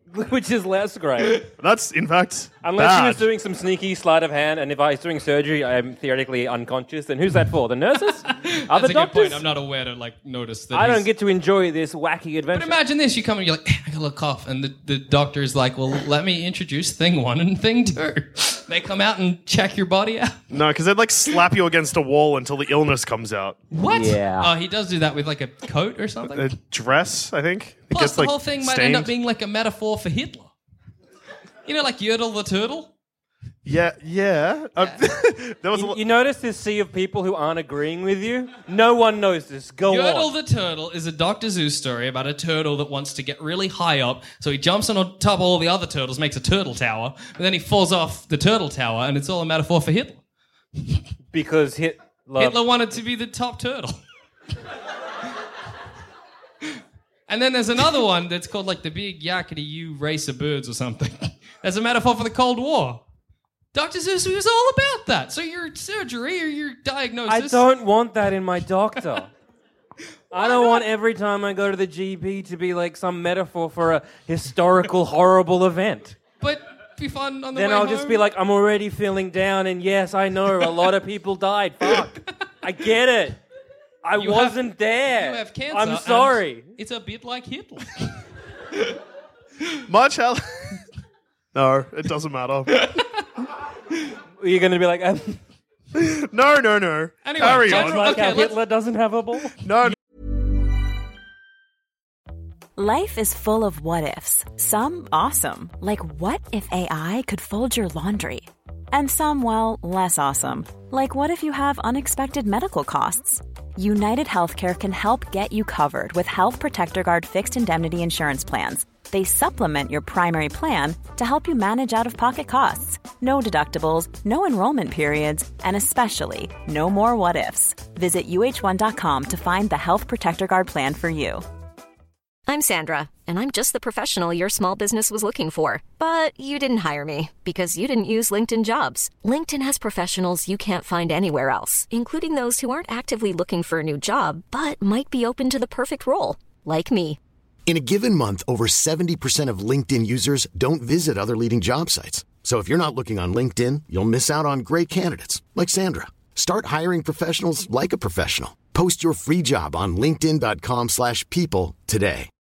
Which is less great. That's in fact Unless bad. he was doing some sneaky sleight of hand, and if I was doing surgery, I'm theoretically unconscious. Then who's that for? The nurses? That's Other a good doctors? point. I'm not aware to like notice that. I don't he's- get to enjoy this wacky But adventure. imagine this: you come and you're like, I got a little cough, and the, the doctor is like, "Well, let me introduce Thing One and Thing Two. They come out and check your body out. no, because they'd like slap you against a wall until the illness comes out. What? Yeah. Oh, he does do that with like a coat or something. A dress, I think. It Plus, gets, the like, whole thing might end stained. up being like a metaphor for Hitler. You know, like Yertle the turtle. Yeah, yeah. Um, there was a You, lot. you notice this sea of people who aren't agreeing with you? No one knows this. Go Girdle on. the Turtle is a Doctor Zoo story about a turtle that wants to get really high up, so he jumps on top of all the other turtles, makes a turtle tower, but then he falls off the turtle tower, and it's all a metaphor for Hitler. because Hitler. Hitler wanted to be the top turtle. and then there's another one that's called like the big yakety you race of birds or something. That's a metaphor for the Cold War. Dr. Seuss was all about that. So your surgery or your diagnosis. I don't want that in my doctor. I don't want every time I go to the GP to be like some metaphor for a historical horrible event. But be fun on the Then way I'll just home. be like, I'm already feeling down, and yes, I know a lot of people died. Fuck, I get it. I You have- wasn't there. You have cancer. I'm and sorry. It's a bit like Hitler. March Hall- no, it doesn't matter. You're gonna be like, um, No, no, no. Anyway, Carry Judge on. Rod- like Okay, how let's- Hitler doesn't have a ball. No, no. Life is full of what ifs. Some awesome, like what if AI could fold your laundry? And some, well, less awesome, like what if you have unexpected medical costs? United Healthcare can help get you covered with Health Protector Guard fixed indemnity insurance plans. They supplement your primary plan to help you manage out of pocket costs. No deductibles, no enrollment periods, and especially no more what ifs. Visit uh1.com to find the Health Protector Guard plan for you. I'm Sandra, and I'm just the professional your small business was looking for. But you didn't hire me because you didn't use LinkedIn jobs. LinkedIn has professionals you can't find anywhere else, including those who aren't actively looking for a new job but might be open to the perfect role, like me. In a given month, over 70% of LinkedIn users don't visit other leading job sites. So if you're not looking on LinkedIn, you'll miss out on great candidates like Sandra. Start hiring professionals like a professional. Post your free job on linkedin.com/people slash people today.